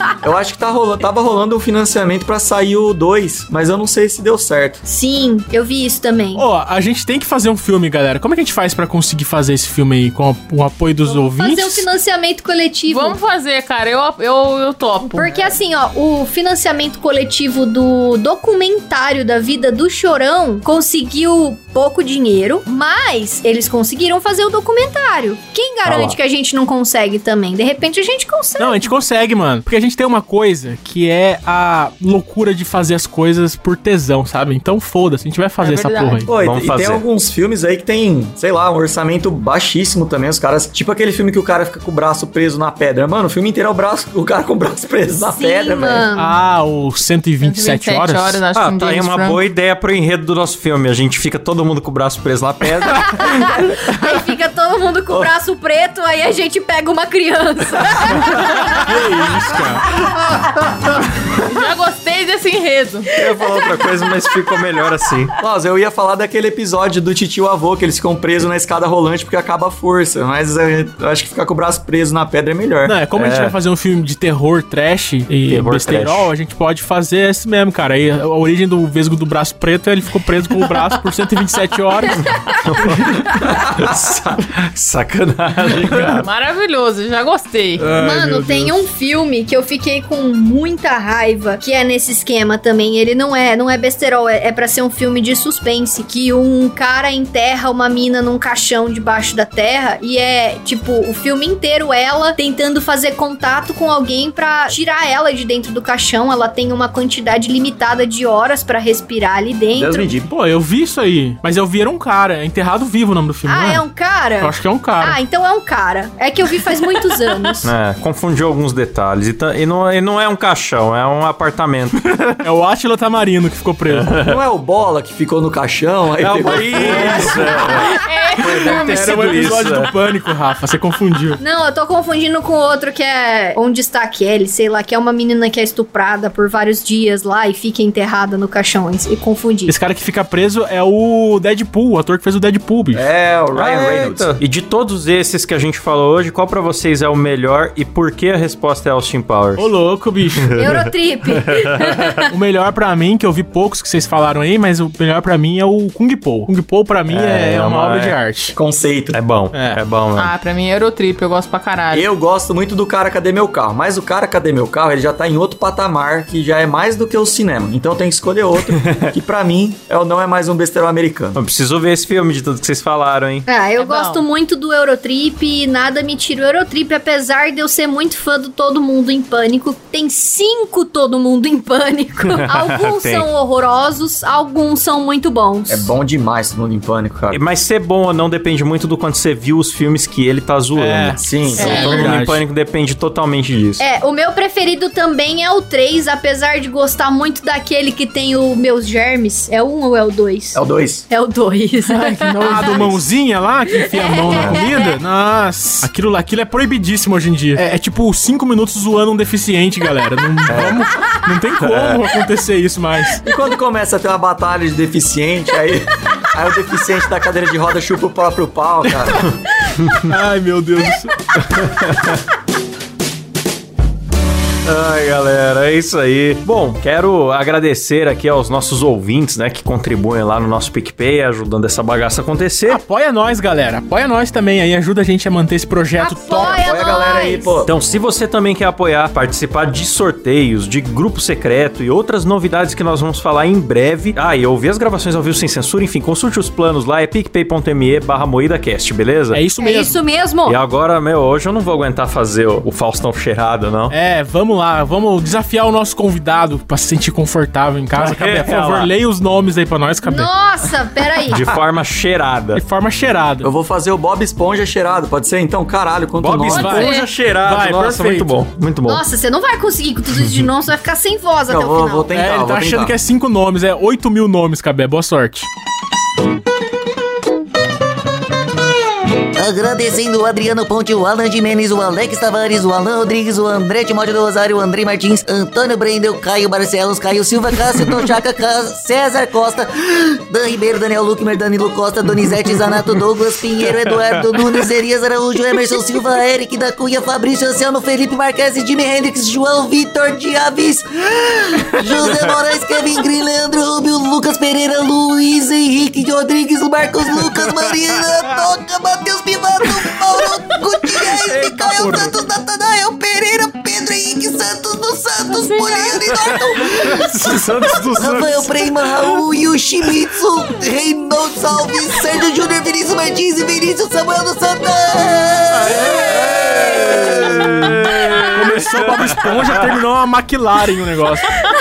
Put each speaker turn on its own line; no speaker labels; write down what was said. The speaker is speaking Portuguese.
Eu acho que tá rolando, tava rolando um financiamento pra sair o 2, mas eu não sei se deu certo.
Sim, eu vi isso também.
Ó, a gente tem que fazer um filme, galera. Como é que a gente faz pra conseguir fazer esse filme aí com a- o apoio dos ouvintes?
Fazer um financiamento coletivo.
Vamos fazer, cara. Eu, eu, eu topo.
Porque assim, ó, o financiamento coletivo do documentário da vida do Chorão conseguiu pouco dinheiro, mas eles conseguiram fazer o documentário. Quem garante que a gente não consegue também? De repente a gente consegue.
Não, a gente consegue, mano. Porque a gente tem uma coisa que é a loucura de fazer as coisas por tesão, sabe? Então foda-se, a gente vai fazer
É
essa
verdade.
porra aí.
Pô, e-
Vamos
e
fazer.
tem alguns filmes aí que tem, sei lá, um orçamento baixíssimo também, os caras, tipo aquele filme que o cara fica com o braço preso na pedra. Mano, o filme inteiro é o braço, o cara com o braço preso na
Sim,
pedra, velho.
mano.
Ah, o 127, horas?
acho
Ah,
que um
tá aí uma boa ideia pro enredo do nosso filme. A gente fica todo mundo com o braço preso na pedra.
Aí fica todo mundo com o braço preto, aí a gente pega uma criança.
É
Já gostei desse enredo.
Eu ia falar outra coisa, mas ficou melhor assim.
Nossa, eu ia falar daquele episódio do titio avô, que eles ficam presos na escada rolante porque acaba a força, mas é, eu acho que ficar com o braço preso na pedra é melhor.
Não, é como a gente vai fazer um filme de terror trash e
Terror
besterol,
trash.
a gente pode fazer esse mesmo, cara. Aí a origem do Vesgo do braço preto, ele ficou preso com o braço por 127 horas.
Sa- Sacanagem, cara.
Maravilhoso, já gostei.
Ah.
Mano, tem um filme que eu fiquei com muita raiva, que é nesse esquema também. Ele não é, não é besterol, é, é para ser um filme de suspense, que um cara enterra uma mina num caixão debaixo da terra e é tipo o filme inteiro ela tentando fazer contato com alguém pra tirar ela de dentro do caixão. Ela tem uma quantidade limitada de horas pra respirar ali
Deus
dentro.
me livre.
Pô, eu vi isso aí. Mas eu vi era um cara, é enterrado vivo o nome do filme.
Ah,
não
é um
Eu
cara.
acho que é um cara.
Ah, então é um cara. É que eu vi faz muitos anos.
É, confundiu alguns detalhes. E, tá- e não, e não é um caixão, é um apartamento.
então
É o Átila Tamarino que ficou preso.
Não é o Bola que ficou no caixão? Aí pegou...
isso, é. sido
Era o um
É esse filme.
episódio
isso, é.
do Pânico, Rafa. Você confundiu.
Não, eu tô confundindo com outro que é Onde está Kelly, sei lá, que é uma menina que é estuprada por vários dias lá e fica enterrada no caixão. E e confundi.
Esse cara que fica preso é o Deadpool, o ator que fez o Deadpool, bicho.
É, o Ryan
Ah,
Reynolds.
eita. E de todos esses que a gente falou hoje, qual pra vocês é o melhor e por que a resposta é Austin Powers?
Ô, louco, bicho.
Eurotrip.
o melhor pra mim, que eu vi poucos que vocês falaram aí, mas o melhor pra mim é o Kung Po. Kung Po pra mim é,
É,
uma
uma-
obra de arte.
Exatamente.
Conceito.
É bom, é,
É.
bom, mano.
Ah, pra mim é Eurotrip, eu gosto pra caralho.
Eu gosto muito do cara Cadê Meu Carro, mas o cara Cadê Meu Carro, ele já tá em outro patamar que já é mais do que o cinema. Então tem que escolher outro, que pra mim é o Não É Mais Um Besteiro Americano.
Eu preciso ver esse filme de tudo que vocês falaram, hein?
Ah, eu
É bom.
gosto muito do Eurotrip e nada me tira o Eurotrip, apesar de eu ser muito fã do Todo Mundo em Pânico. Tem cinco Todo Mundo em Pânico. alguns
Tem.
são horrorosos, alguns são muito bons.
É bom demais todo mundo em pânico, cara.
Mas ser bom ou não depende muito do quanto você viu os filmes que ele tá zoando.
É.
Sim,
Então,
É
todo mundo
verdade.
em pânico depende totalmente disso.
É, o meu preferido também é o 3, apesar de gostar muito daquele que tem o Meus Germes. É o 1 ou é o 2?
é o 2.
É o 2.
Ah, do mãozinha lá, que enfia a mão na comida? Nossa. Aquilo lá, aquilo é proibidíssimo hoje em dia. É, é tipo cinco minutos zoando um deficiente, galera. Não, vamos- não tem como acontecer isso mais.
E quando começa a ter uma batalha de deficiente, aí, aí o deficiente da cadeira de roda chupa o próprio pau, cara.
Ai, meu Deus do céu.
Ai, galera, é isso aí. Bom, quero agradecer aqui aos nossos ouvintes, né, que contribuem lá no nosso PicPay, ajudando essa bagaça acontecer.
Apoia nós, galera. Apoia nós também aí. Ajuda a gente a manter esse projeto
é
top.
Apoia
Olha a galera aí,
nós!
pô.
Então, se você também quer apoiar, participar de sorteios, de grupo secreto e outras novidades que nós vamos falar em breve. Ah, e ouvir as gravações ao vivo sem censura, enfim, consulte os planos lá, é picpay.me barra moídacast, beleza?
É isso
É
mesmo.
isso mesmo.
E agora, meu, hoje eu não vou aguentar fazer o, o Faustão cheirado, não.
É, vamos lá, vamos desafiar o nosso convidado pra se sentir confortável em casa. Cabé, por favor,
lá.
leia os nomes aí pra nós, Cabé.
Nossa, peraí.
De forma cheirada.
De forma cheirada.
Eu vou fazer o Bob Esponja cheirado, pode ser? Então, caralho, quanto
Bob
nome.
Esponja.
Esponja cheirado.
Vai,
Nossa,
perfeito.
muito bom. Muito bom.
Nossa, você não vai conseguir com tudo isso de novo, você vai ficar sem voz até
Eu
o
vou,
final.
vou tentar,
é, ele
vou
tá achando
tentar.
que é cinco nomes, é oito mil nomes, Cabé. Boa sorte.
Agradecendo o Adriano Ponte, o Alan Jimenez, o Alex Tavares, o Alan Rodrigues, o André Timóteo do Rosário, o André Martins, Antônio Brendel, Caio Barcelos, Caio Silva, Cássio Tochaca, Ca- César Costa, Dan Ribeiro, Daniel Luckmer, Danilo Costa, Donizete Zanato, Douglas Pinheiro, Eduardo Nunes, Erias Araújo, Emerson Silva, Eric da Cunha, Fabrício Anselmo, Felipe Marques, Jimi Hendrix, João Vitor de Aves, José Moraes, Kevin Green, Leandro Rubio, Lucas Pereira, Luiz Henrique Rodrigues, Marcos Lucas, Marina Toca, Matheus Pivato, Mauro Gutierrez, Micael Então é Santos, Natanael Pereira, Pedro Henrique Santos dos Santos, Poliano e Norton,
Santos dos
Rafael Prema, Raul Yoshimitsu, Reinaldo Alves, Sérgio Júnior, Vinícius Martins e Vinícius Samuel dos Santos.
Começou o Bob Esponja, terminou uma McLaren o negócio.